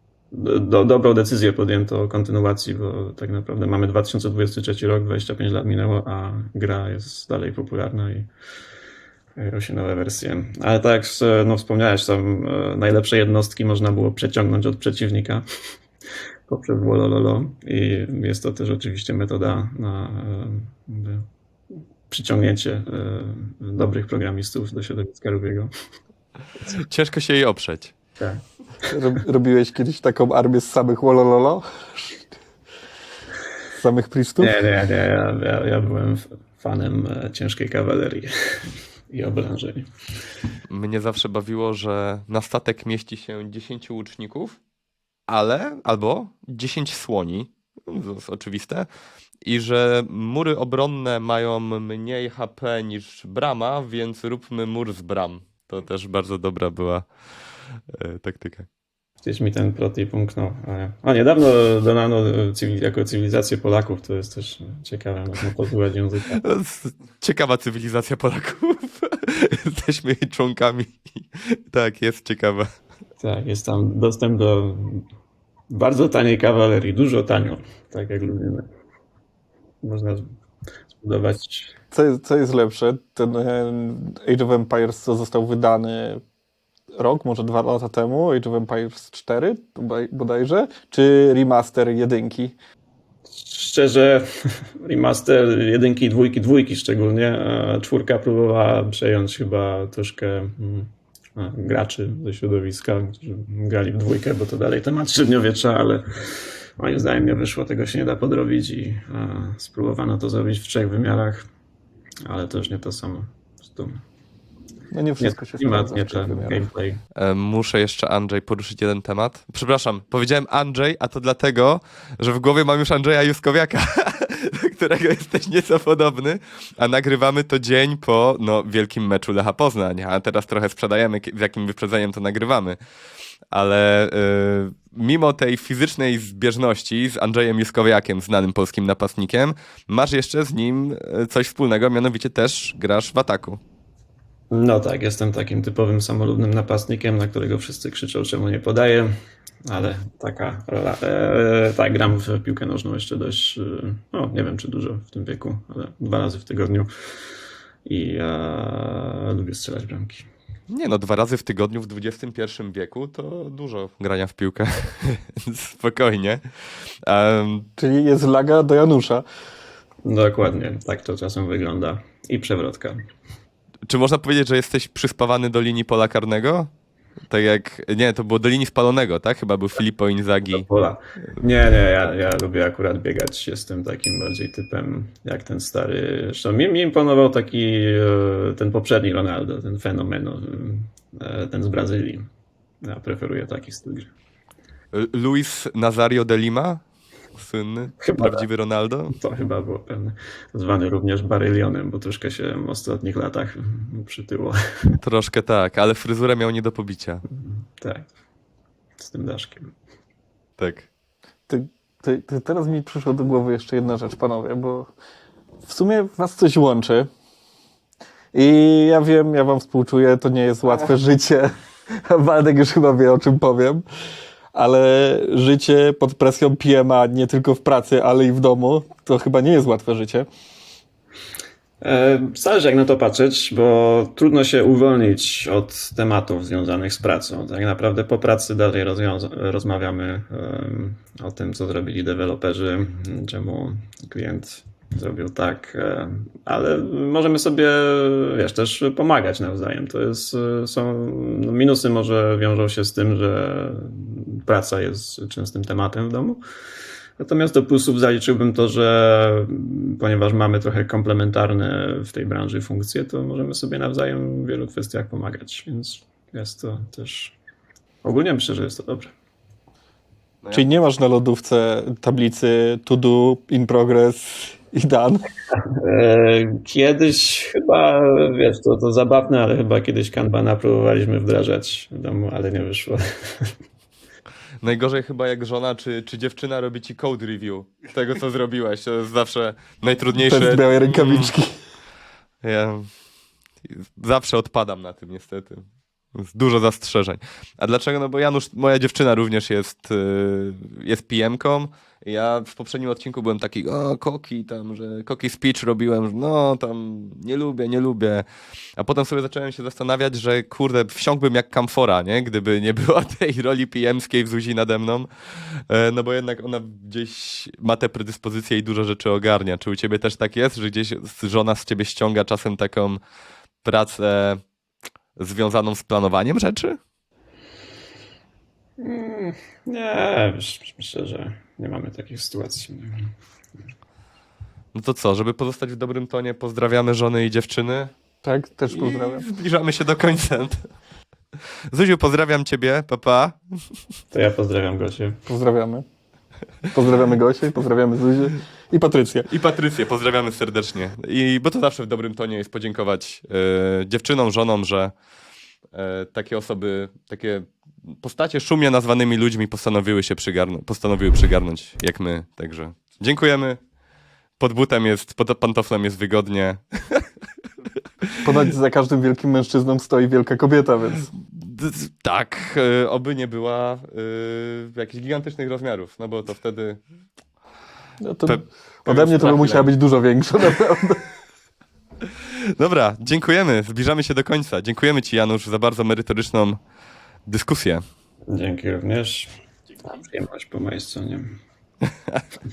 do, dobrą decyzję podjęto o kontynuacji, bo tak naprawdę mamy 2023 rok, 25 lat minęło, a gra jest dalej popularna i pojawiają się nowe wersje. Ale tak jak e, no, wspomniałeś, tam e, najlepsze jednostki można było przeciągnąć od przeciwnika poprzez wolololo i jest to też oczywiście metoda na e, przyciągnięcie e, dobrych programistów do środowiska Rubiego. Ciężko się jej oprzeć. Tak. Rob- Robiłeś kiedyś taką armię z samych wolololo? Z samych priestów? Nie, nie, nie. Ja, ja, ja byłem fanem e, ciężkiej kawalerii i oblężeń. Mnie zawsze bawiło, że na statek mieści się 10 łuczników, ale albo 10 słoni, to jest oczywiste, i że mury obronne mają mniej HP niż brama, więc róbmy mur z bram. To też bardzo dobra była e, taktyka. Gdzieś mi ten protip umknął. Ale- A niedawno dodano cywil, jako cywilizację Polaków, to jest też ciekawe, można posłuchać języka. Ciekawa cywilizacja Polaków. Jesteśmy jej członkami. Tak, jest ciekawa. Tak, jest tam dostęp do bardzo taniej kawalerii, dużo tanio, tak jak lubimy. Można zbudować. Co jest, co jest lepsze? Ten e, Age of Empires, co został wydany rok, może dwa lata temu, Age of Empires 4 bodaj- bodajże, czy remaster jedynki? Szczerze, remaster jedynki, dwójki, dwójki szczególnie. a Czwórka próbowała przejąć chyba troszkę mm, a, graczy ze środowiska, którzy grali w dwójkę, bo to dalej temat średniowiecza, ale moim zdaniem nie wyszło, tego się nie da podrobić i a, spróbowano to zrobić w trzech wymiarach, ale to już nie to samo. No nie Nie wszystko się klimat, nie ten gameplay. E, Muszę jeszcze, Andrzej, poruszyć jeden temat. Przepraszam, powiedziałem Andrzej, a to dlatego, że w głowie mam już Andrzeja Juskowiaka, do którego jesteś nieco podobny, a nagrywamy to dzień po no, wielkim meczu Lecha Poznań, a teraz trochę sprzedajemy, z jakim wyprzedzeniem to nagrywamy. Ale e, mimo tej fizycznej zbieżności z Andrzejem Juskowiakiem, znanym polskim napastnikiem, masz jeszcze z nim e, coś wspólnego, mianowicie też grasz w ataku. No tak, jestem takim typowym samolubnym napastnikiem, na którego wszyscy krzyczą, czemu nie podaję, ale taka rola. E, tak, gram w piłkę nożną jeszcze dość, e, no nie wiem czy dużo w tym wieku, ale dwa razy w tygodniu i e, lubię strzelać bramki. Nie no, dwa razy w tygodniu w XXI wieku to dużo grania w piłkę. Spokojnie. Em, Czyli jest laga do Janusza. Dokładnie, tak to czasem wygląda. I przewrotka. Czy można powiedzieć, że jesteś przyspawany do linii pola karnego? Tak jak, nie, to było do linii spalonego, tak? Chyba był Filippo Inzaghi. Pola. Nie, nie, ja, ja lubię akurat biegać. Jestem takim bardziej typem jak ten stary. Zresztą mi, mi imponował taki e, ten poprzedni Ronaldo, ten fenomeno, e, ten z Brazylii. Ja preferuję taki styl gry. Luis Nazario de Lima? Słynny, Chyba prawdziwy Ronaldo? To chyba było pewne. Zwany również Barylionem, bo troszkę się w ostatnich latach przytyło. Troszkę tak, ale fryzurę miał nie do pobicia. Tak. Z tym daszkiem. Tak. Ty, ty, ty, teraz mi przyszło do głowy jeszcze jedna rzecz, panowie, bo w sumie was coś łączy. I ja wiem, ja wam współczuję, to nie jest łatwe życie. Waldek już chyba wie, o czym powiem. Ale życie pod presją PMA nie tylko w pracy, ale i w domu, to chyba nie jest łatwe życie. E, Zależy jak na to patrzeć, bo trudno się uwolnić od tematów związanych z pracą. Tak naprawdę po pracy dalej rozmawiamy o tym, co zrobili deweloperzy, czemu klient zrobił tak, e, ale możemy sobie, wiesz, też pomagać nawzajem. To jest, e, są, no minusy może wiążą się z tym, że praca jest częstym tematem w domu. Natomiast do plusów zaliczyłbym to, że ponieważ mamy trochę komplementarne w tej branży funkcje, to możemy sobie nawzajem w wielu kwestiach pomagać, więc jest to też. Ogólnie myślę, że jest to dobre. Czyli nie masz na lodówce tablicy to do, in progress i done. E, Kiedyś chyba, wiesz, to, to zabawne, ale chyba kiedyś Kanbana próbowaliśmy wdrażać w domu, ale nie wyszło. Najgorzej chyba jak żona czy, czy dziewczyna robi ci code review tego, co zrobiłeś. To jest zawsze najtrudniejsze. Bez białej rękawiczki. Ja zawsze odpadam na tym niestety. Dużo zastrzeżeń. A dlaczego? No bo Janusz, moja dziewczyna również jest, y, jest PM-ką. Ja w poprzednim odcinku byłem taki, o, koki tam, że koki speech robiłem, no tam nie lubię, nie lubię. A potem sobie zacząłem się zastanawiać, że kurde, wsiąkłbym jak kamfora, nie? Gdyby nie było tej roli PM-skiej w Zuzi nade mną. E, No bo jednak ona gdzieś ma te predyspozycje i dużo rzeczy ogarnia. Czy u ciebie też tak jest, że gdzieś żona z ciebie ściąga czasem taką pracę związaną z planowaniem rzeczy? Nie, wiesz, myślę, że nie mamy takich sytuacji. No to co, żeby pozostać w dobrym tonie, pozdrawiamy żony i dziewczyny. Tak, też pozdrawiam. I zbliżamy się do końca. Zuziu, pozdrawiam ciebie, papa. To ja pozdrawiam Gosię. Pozdrawiamy. Pozdrawiamy Gosię, pozdrawiamy Zuzię i Patrycję. I Patrycję, pozdrawiamy serdecznie. I bo to zawsze w dobrym tonie jest podziękować e, dziewczynom, żonom, że e, takie osoby, takie postacie szumnie nazwanymi ludźmi postanowiły się przygarnąć, postanowiły przygarnąć jak my. Także dziękujemy. Pod butem jest, pod pantoflem jest wygodnie. Ponoć za każdym wielkim mężczyzną stoi wielka kobieta, więc Tak, e, oby nie była e, jakichś gigantycznych rozmiarów, no bo to wtedy no to Pe- ode mnie to by musiała być dużo większa, naprawdę. Dobra, dziękujemy. Zbliżamy się do końca. Dziękujemy Ci, Janusz, za bardzo merytoryczną dyskusję. Dzięki również. Przyjemność po mojej stronie.